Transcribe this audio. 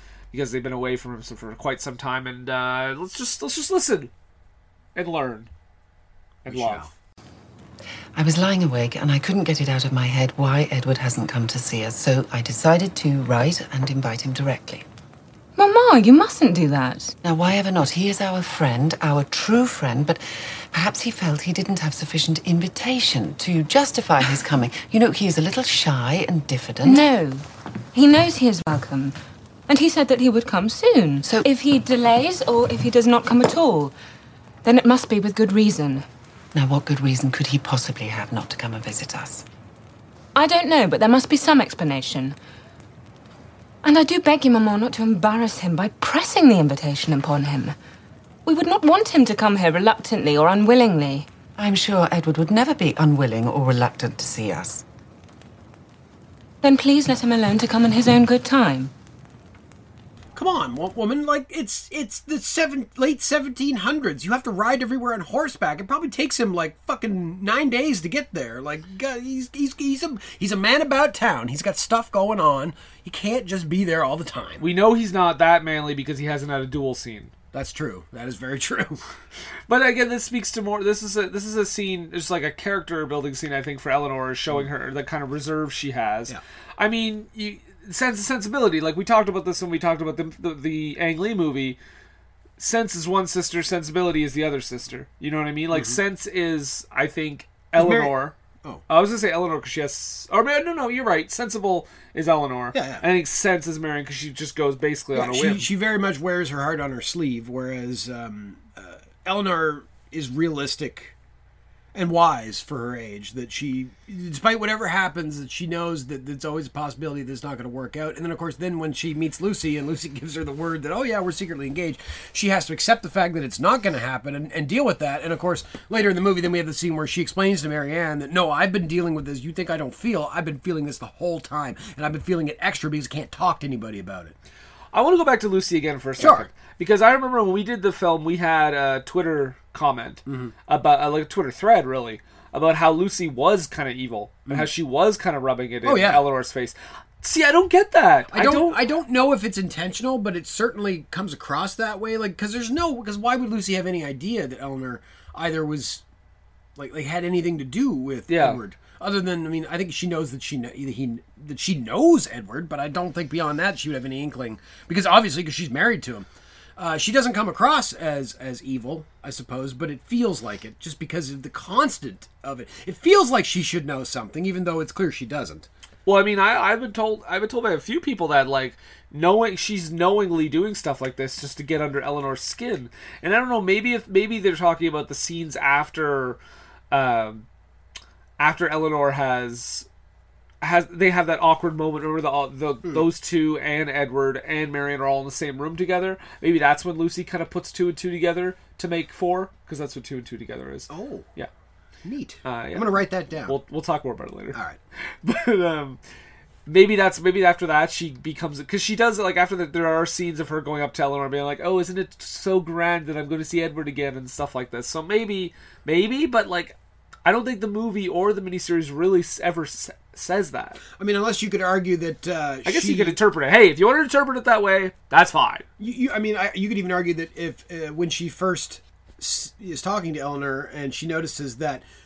because they've been away from him so- for quite some time. And uh, let's just let's just listen and learn and love. I was lying awake and I couldn't get it out of my head why Edward hasn't come to see us, so I decided to write and invite him directly. Mama, you mustn't do that. Now, why ever not? He is our friend, our true friend, but perhaps he felt he didn't have sufficient invitation to justify his coming. You know, he is a little shy and diffident. No. He knows he is welcome. And he said that he would come soon. So- if he delays or if he does not come at all, then it must be with good reason. Now, what good reason could he possibly have not to come and visit us? I don't know, but there must be some explanation. And I do beg you, Maman, not to embarrass him by pressing the invitation upon him. We would not want him to come here reluctantly or unwillingly. I'm sure Edward would never be unwilling or reluctant to see us. Then please let him alone to come in his own good time. Come on, wo- woman! Like it's it's the seven late seventeen hundreds. You have to ride everywhere on horseback. It probably takes him like fucking nine days to get there. Like God, he's he's he's a he's a man about town. He's got stuff going on. He can't just be there all the time. We know he's not that manly because he hasn't had a duel scene. That's true. That is very true. But again, this speaks to more. This is a this is a scene, just like a character building scene. I think for Eleanor is showing her the kind of reserve she has. I mean, you, sense and sensibility. Like we talked about this when we talked about the the, the Ang Lee movie. Sense is one sister, sensibility is the other sister. You know what I mean? Like sense is, I think, Mary- Eleanor. Oh. I was gonna say Eleanor because she has, or no, no, no, you're right. Sensible is Eleanor. Yeah, yeah. I think sense is Marion because she just goes basically on a whim. she she very much wears her heart on her sleeve, whereas um, uh, Eleanor is realistic and wise for her age. That she, despite whatever happens, that she knows that it's always a possibility that it's not going to work out. And then, of course, then when she meets Lucy and Lucy gives her the word that oh yeah we're secretly engaged, she has to accept the fact that it's not going to happen and, and deal with that. And of course, later in the movie, then we have the scene where she explains to Marianne that no, I've been dealing with this. You think I don't feel? I've been feeling this the whole time, and I've been feeling it extra because I can't talk to anybody about it. I want to go back to Lucy again for a Sure. second because I remember when we did the film, we had a Twitter comment Mm-hmm. about uh, like a Twitter thread really about how Lucy was kind of evil and how she was kind of rubbing it in Mm-hmm. Oh, yeah. Eleanor's face. See, I don't get that. I don't, I don't know if it's intentional, but it certainly comes across that way. Like, because there's no, because why would Lucy have any idea that Eleanor either was, like, like had anything to do with Yeah. Edward? Other than, I mean, I think she knows that she kn- either he that she knows Edward, but I don't think beyond that she would have any inkling because obviously because she's married to him. Uh, she doesn't come across as as evil, I suppose, but it feels like it just because of the constant of it. It feels like she should know something, even though it's clear she doesn't. Well, I mean, I, I've been told I've been told by a few people that like knowing she's knowingly doing stuff like this just to get under Eleanor's skin, and I don't know. Maybe if maybe they're talking about the scenes after um, after Eleanor has has they have that awkward moment where the, uh, the those two and Edward and Marion are all in the same room together. Maybe that's when Lucy kind of puts two and two together to make four because that's what two and two together is. Oh, Yeah, neat. Uh, yeah. I'm going to write that down. we'll we'll talk more about it later. All right. but um, maybe that's maybe after that she becomes because she does it like after that there are scenes of her going up to Eleanor and being like, "Oh, isn't it so grand that I'm going to see Edward again and stuff like this." So maybe, maybe, but like, I don't think the movie or the miniseries really s- ever s- says that. I mean, unless you could argue that uh, I guess she, you could interpret it. Hey, if you want to interpret it that way, that's fine. You, you, I mean, I, you could even argue that if uh, when she first s- is talking to Eleanor and she notices that